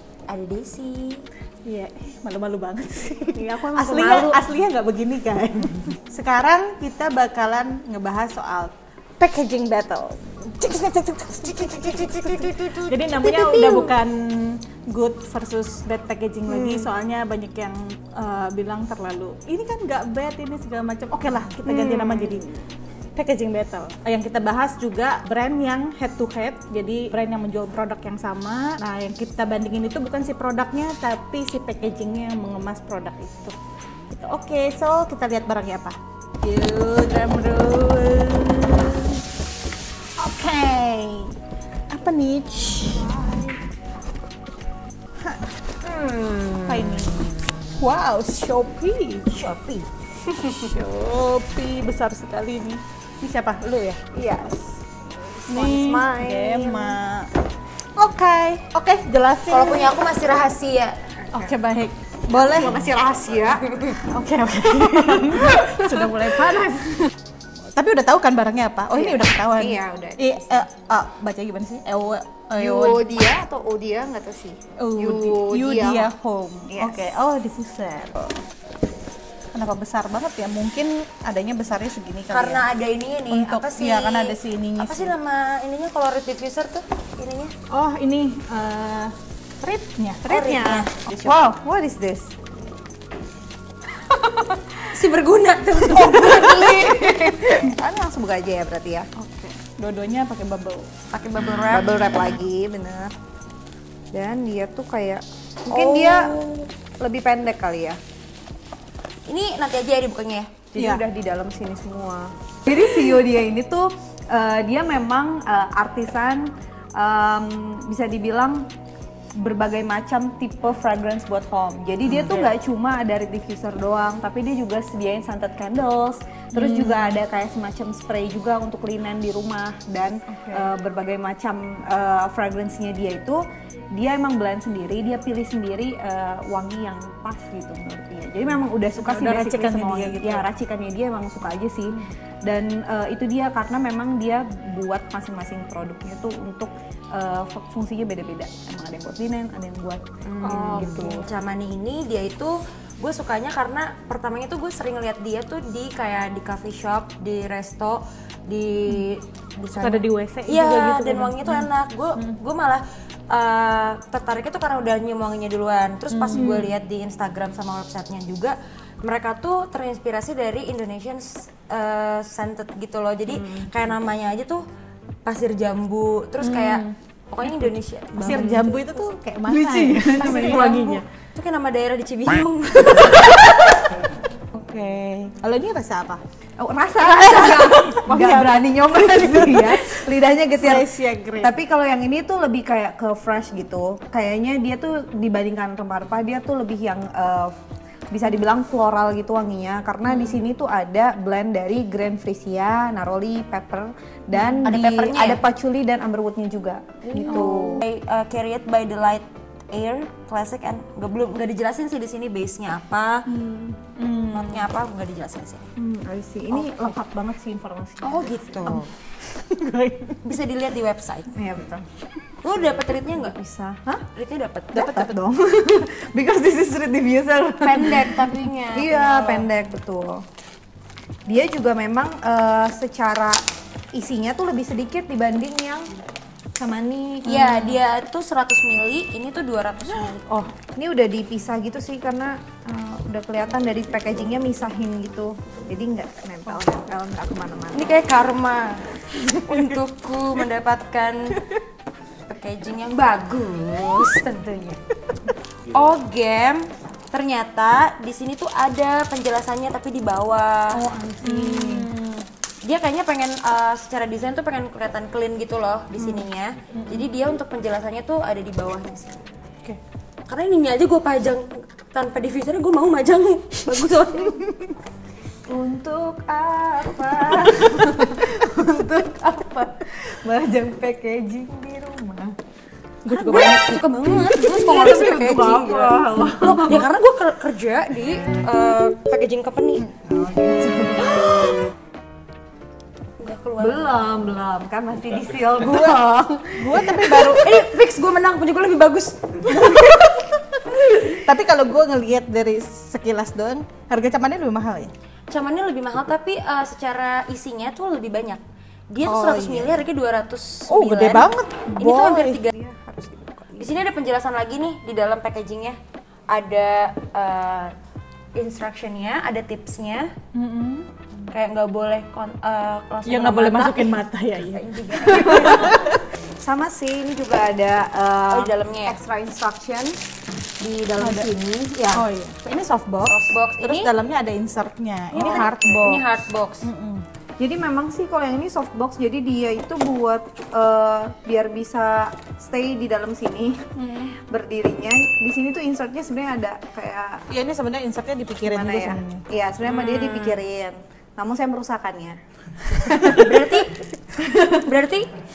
ada Desi Iya, malu-malu banget sih. Iya, aku emang aslinya pemalu. aslinya nggak begini kan. Sekarang kita bakalan ngebahas soal packaging battle. Jadi namanya udah bukan good versus bad packaging lagi, soalnya banyak yang uh, bilang terlalu ini kan nggak bad ini segala macam. Oke lah, kita ganti nama jadi packaging battle. Yang kita bahas juga brand yang head to head, jadi brand yang menjual produk yang sama. Nah, yang kita bandingin itu bukan si produknya, tapi si packagingnya yang mengemas produk itu. Gitu. Oke, so kita lihat barangnya apa. Yuk, drum roll. Oke, apa nih? Hah, Apa ini? Wow, Shopee. Shopee Shopee besar sekali nih. Ini siapa? Lu ya? Yes. Gema. Oke, oke, jelasin. kalau punya aku masih rahasia Oke, baik. Boleh. Masih rahasia. Oke, oke. Sudah mulai panas. Tapi udah tahu kan barangnya apa? Oh, ini udah ketahuan. Iya, udah. I, eh, ah, baca gimana sih? Ewa, Yudia atau Odia nggak tahu sih. Yudia Home. Yes. Oke, oh di pusat. Kenapa besar banget ya? Mungkin adanya besarnya segini kali karena ya. ada ininya nih Untuk- apa sih iya, karena ada si ininya apa sih. nama ininya kalau read diffuser tuh ininya Oh, ini eh ribnya. Rate-nya. rate-nya. Wow, what is this? Si berguna tuh Kan langsung buka aja ya berarti ya. Oke. Dua-duanya pakai bubble. Pakai bubble wrap. Bubble wrap lagi, bener. Dan dia tuh kayak mungkin Oh. dia lebih pendek kali ya. ini nanti aja ya dibukanya ya Jadi Iya. udah di dalam sini semua. Jadi CEO dia ini tuh eh, dia memang eh, artisan em, bisa dibilang berbagai macam tipe fragrance buat home. Jadi dia tuh nggak cuma dari diffuser doang, tapi dia juga sediain scented candles. Terus juga ada kayak semacam spray juga untuk linen di rumah dan eh, berbagai macam eh, fragrance-nya dia itu dia emang blend sendiri, dia pilih sendiri eh, wangi yang pas gitu menurut dia. Jadi memang udah suka sih Udah racikannya dia gitu. Ya, racikannya dia emang suka aja sih dan eh, itu dia karena memang dia buat masing-masing produknya tuh untuk fu- fungsinya beda-beda. Emang ada yang buat linen ada yang buat oh gitu. Camani ini dia itu gue sukanya karena pertamanya tuh gue sering lihat dia tuh di kayak di coffee shop di resto di di Suka ada di WC Iya, gitu dan kan. wanginya tuh enak. Gue gue malah eh, tertariknya tuh karena udah nyium wanginya duluan. Terus pas gue lihat di Instagram sama websitenya juga, mereka tuh terinspirasi dari Indonesian eh, scented gitu loh. Jadi kayak namanya aja tuh pasir jambu. Terus kayak pokoknya Indonesia. Pasir jambu itu tuh kayak mana Lucu ya? ya Pasir jambu. Itu kayak nama daerah di Cibinong. Oke. Kalau ini rasa apa? oh, rasa nggak nggak berani nyoba sih ya lidahnya getir ya, tapi kalau yang ini tuh lebih kayak ke fresh gitu kayaknya dia tuh dibandingkan rempah-rempah dia tuh lebih yang eh, bisa dibilang floral gitu wanginya. Karena di sini tuh ada blend dari Grand Frisia, Naroli, pepper dan Ada di- ada ya? patchouli dan amberwoodnya juga. Gitu. I uh, carry it by the light air classic and nggak belum nggak dijelasin sih di sini base nya apa, note-nya apa nggak dijelasin sih. Hmm, I see. Ini lengkap banget sih informasinya. Oh gitu. Bisa dilihat di website. Iya betul. Lu dapet readnya nggak? Bisa. Hah? Readnya dapet? Dapat dong. Because this is street diffuser. Pendek tapinya. iya, pendek betul. Dia juga memang eh, secara isinya tuh lebih sedikit dibanding yang sama nih. Iya, dia tuh 100 mili, ini tuh 200 mili. Oh, ini udah dipisah gitu sih karena eh, udah kelihatan dari packagingnya misahin gitu. Jadi nggak nempel-nempel, nggak ke mana-mana. Ini kayak karma untukku mendapatkan packaging yang bagus tentunya. Oh, game. Ternyata di sini tuh ada penjelasannya tapi di bawah. Oh, see. Hmm. Dia kayaknya pengen uh, secara desain tuh pengen kelihatan clean gitu loh di sininya. Jadi dia untuk penjelasannya tuh ada di bawahnya sih. Oke. Karena ininya aja gue pajang tanpa diffuser gue mau majang bagus soalnya. Untuk apa? Untuk apa? Bajang packaging di rumah. gue juga banget suka banget gue suka ngurusin packaging. Loh, ya karena gue kerja di eh, packaging company udah keluar Belum, belum. Kan masih di seal gua. gue tapi baru ini fix gue menang punya gue lebih bagus tapi kalau gue ngelihat dari sekilas doang harga camannya lebih mahal ya Camannya lebih mahal tapi eh, secara isinya tuh lebih banyak. Dia tuh Oh, 100 iya. mili harganya 209. Oh, gede banget, Ini tuh hampir boy. 3 Di sini ada penjelasan lagi nih di dalam packagingnya. Ada eh, instructionnya, ada tipsnya. Kayak nggak boleh kon, langsung ya nggak boleh masukin mata ya iya Ini juga Sama sih, ini juga ada uh, Oh, di dalamnya ya? extra instruction di dalam sini. Ya. oh iya ini softbox Softbox. terus Ini- dalamnya ada insertnya ini Oh, hardbox Ini hard box. Jadi memang sih kalau yang ini softbox, jadi dia itu buat uh, biar bisa stay di dalam sini berdirinya. Di sini tuh insertnya sebenarnya ada kayak ya ini sebenarnya insertnya dipikirin dulu ya? sebenarnya Iya, sebenarnya sama dia dipikirin. Namun saya merusakannya. Berarti berarti